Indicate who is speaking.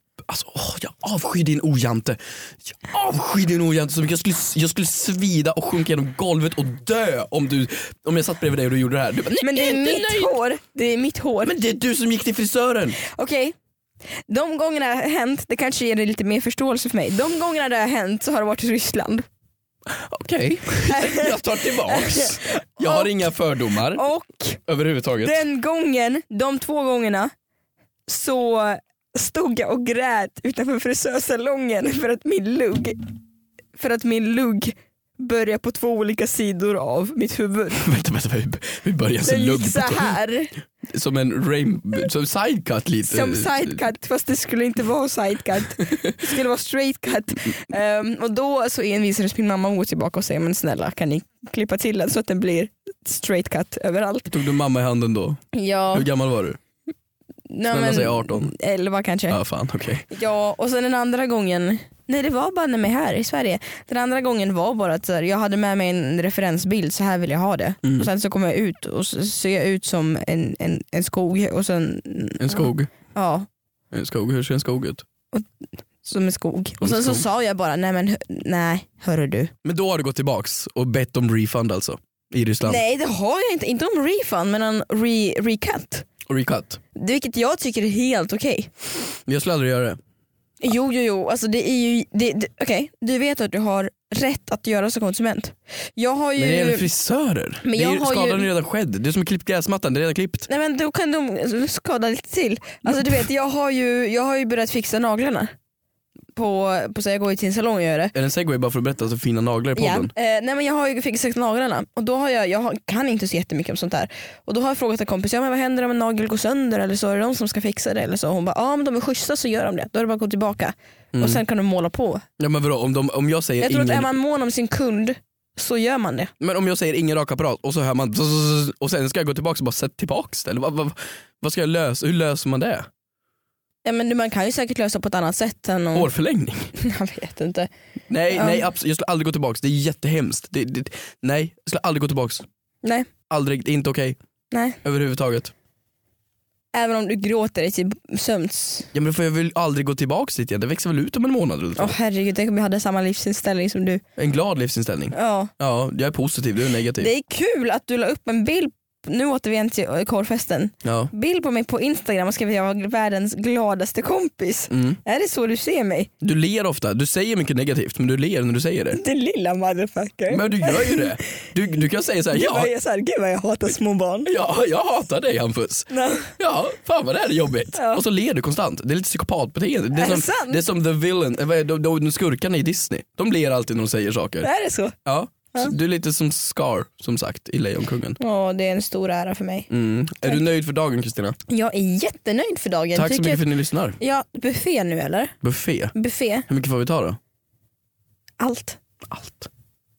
Speaker 1: Alltså, åh, jag avskyr din ojante. Jag avskyr din ojante så mycket. Jag skulle, jag skulle svida och sjunka genom golvet och dö om, du, om jag satt bredvid dig och du gjorde det här. Du bara,
Speaker 2: Men det är
Speaker 1: inte
Speaker 2: mitt
Speaker 1: nöjd.
Speaker 2: hår. Det är mitt hår.
Speaker 1: Men det är du som gick till frisören.
Speaker 2: Okej. De gångerna det har hänt, det kanske ger dig lite mer förståelse för mig. De gångerna det har hänt så har det varit i Ryssland.
Speaker 1: Okej, jag tar tillbaks. Jag har inga fördomar
Speaker 2: Och
Speaker 1: överhuvudtaget.
Speaker 2: den gången, de två gångerna, så stod jag och grät utanför frisörsalongen för att min lugg, för att min lugg började på två olika sidor av mitt huvud.
Speaker 1: Vänta, vänta, vi, vi börjar så
Speaker 2: Den
Speaker 1: lugnt.
Speaker 2: gick så här
Speaker 1: Som en rain, som sidecut lite.
Speaker 2: som sidecut fast det skulle inte vara sidecut. Det skulle vara straight cut. Ehm, och då så envisades min mamma att gå tillbaka och säga men snälla kan ni klippa till den så att den blir straight cut överallt.
Speaker 1: Tog du mamma i handen då?
Speaker 2: Ja,
Speaker 1: Hur gammal var du?
Speaker 2: nej,
Speaker 1: Snälla säg 18.
Speaker 2: 11 kanske.
Speaker 1: Ja, fan okej.
Speaker 2: Ja, och sen den andra gången, nej det var banne mig här i Sverige. Den andra gången var bara att så här, jag hade med mig en referensbild, så här vill jag ha det.
Speaker 1: Mm.
Speaker 2: Och sen så kom jag ut och så ser jag ut som en, en, en skog och sen,
Speaker 1: En skog.
Speaker 2: ja,
Speaker 1: En skog, hur ser en skog ut?
Speaker 2: som en skog.
Speaker 1: En
Speaker 2: Och sen så
Speaker 1: skog.
Speaker 2: sa jag bara, nej men hö- nej, hörru du.
Speaker 1: Men då har du gått tillbaks och bett om refund alltså? I Ryssland?
Speaker 2: Nej det har jag inte, inte om refund men en re, recut.
Speaker 1: Och recut?
Speaker 2: Vilket jag tycker är helt okej.
Speaker 1: Jag skulle aldrig göra det.
Speaker 2: Jo, jo, jo. Alltså, det är ju, det, det, okej. Du vet att du har rätt att göra som konsument. Jag har ju...
Speaker 1: Men det gäller frisörer.
Speaker 2: Mm. Men
Speaker 1: det är,
Speaker 2: jag
Speaker 1: ju-
Speaker 2: har ju-
Speaker 1: skadan är redan skedd. Du som har klippt gräsmattan, det är redan klippt.
Speaker 2: Nej men då kan de skada lite till. Alltså du vet jag har ju, jag har ju börjat fixa naglarna. på, på så jag går ju till en salong och gör det.
Speaker 1: Är det en segway bara för att berätta så fina naglar i
Speaker 2: Ja.
Speaker 1: podden?
Speaker 2: Eh, nej men jag har ju fixat naglarna och då har jag, jag har- kan inte så jättemycket om sånt där. Och då har jag frågat en kompis, ja, men vad händer om en nagel går sönder eller så är det de som ska fixa det eller så. Hon bara, ja om de är schyssta så gör de det. Då är det bara att gå tillbaka och sen kan de måla på.
Speaker 1: Ja men vadå, om, de, om jag säger
Speaker 2: Jag tror
Speaker 1: ingen...
Speaker 2: att är man mån om sin kund så gör man det.
Speaker 1: Men om jag säger ingen rakapparat och så hör man zzzz, och sen ska jag gå tillbaka och bara sätta tillbaks det? Eller vad, vad, vad ska jag lösa? Hur löser man det?
Speaker 2: Ja, men man kan ju säkert lösa på ett annat sätt än om...
Speaker 1: Hårförlängning?
Speaker 2: Jag vet inte.
Speaker 1: Nej,
Speaker 2: Mm. Ja.
Speaker 1: nej absolut. jag skulle aldrig gå tillbaks. Det är jättehemskt. Det, det, nej, jag skulle aldrig gå tillbaks.
Speaker 2: Nej,
Speaker 1: Aldrig, det är inte okej.
Speaker 2: nej.
Speaker 1: Överhuvudtaget.
Speaker 2: Även om du gråter dig till sömns.
Speaker 1: Ja men för jag vill aldrig gå tillbaks dit igen. Det växer väl ut om en månad eller
Speaker 2: Åh
Speaker 1: två.
Speaker 2: herregud, tänk om jag hade samma livsinställning som du.
Speaker 1: En glad livsinställning.
Speaker 2: Ja.
Speaker 1: Ja, jag är positiv, du är negativ.
Speaker 2: Det är kul att du la upp en bild, nu återigen till eh, korfesten,
Speaker 1: Ja.
Speaker 2: bild på mig på Instagram och skrev att jag var världens gladaste kompis.
Speaker 1: Mm.
Speaker 2: Är det så du ser mig?
Speaker 1: Du ler ofta, du säger mycket negativt men du ler när du säger det.
Speaker 2: Den lilla motherfucker.
Speaker 1: Men du gör ju det. Du, du kan säga så här,
Speaker 2: Gud,
Speaker 1: ja,
Speaker 2: vad jag, så här, gud vad jag hatar små barn.
Speaker 1: ja, jag hatar dig Hampus.
Speaker 2: Nej.
Speaker 1: Ja, fan vad det här är jobbigt.
Speaker 2: Ja.
Speaker 1: Och så ler du konstant. Det är lite psykopatbeteende. Det
Speaker 2: Är det
Speaker 1: är, som,
Speaker 2: sant?
Speaker 1: det är som the villain, eh, vad är de, de, de skurkarna i Disney. De ler alltid när de säger saker.
Speaker 2: Är det så?
Speaker 1: Ja. Så du är lite som Scar som sagt i Lejonkungen.
Speaker 2: Ja, det är en stor ära för mig.
Speaker 1: Mm. Är du nöjd för dagen Kristina?
Speaker 2: Jag är jättenöjd för dagen.
Speaker 1: Mm. Tack så
Speaker 2: Tycker-
Speaker 1: mycket för att ni lyssnar.
Speaker 2: Ja, buffé nu eller?
Speaker 1: Buffé.
Speaker 2: Buffé,
Speaker 1: Hur mycket får vi ta då?
Speaker 2: allt.
Speaker 1: Allt.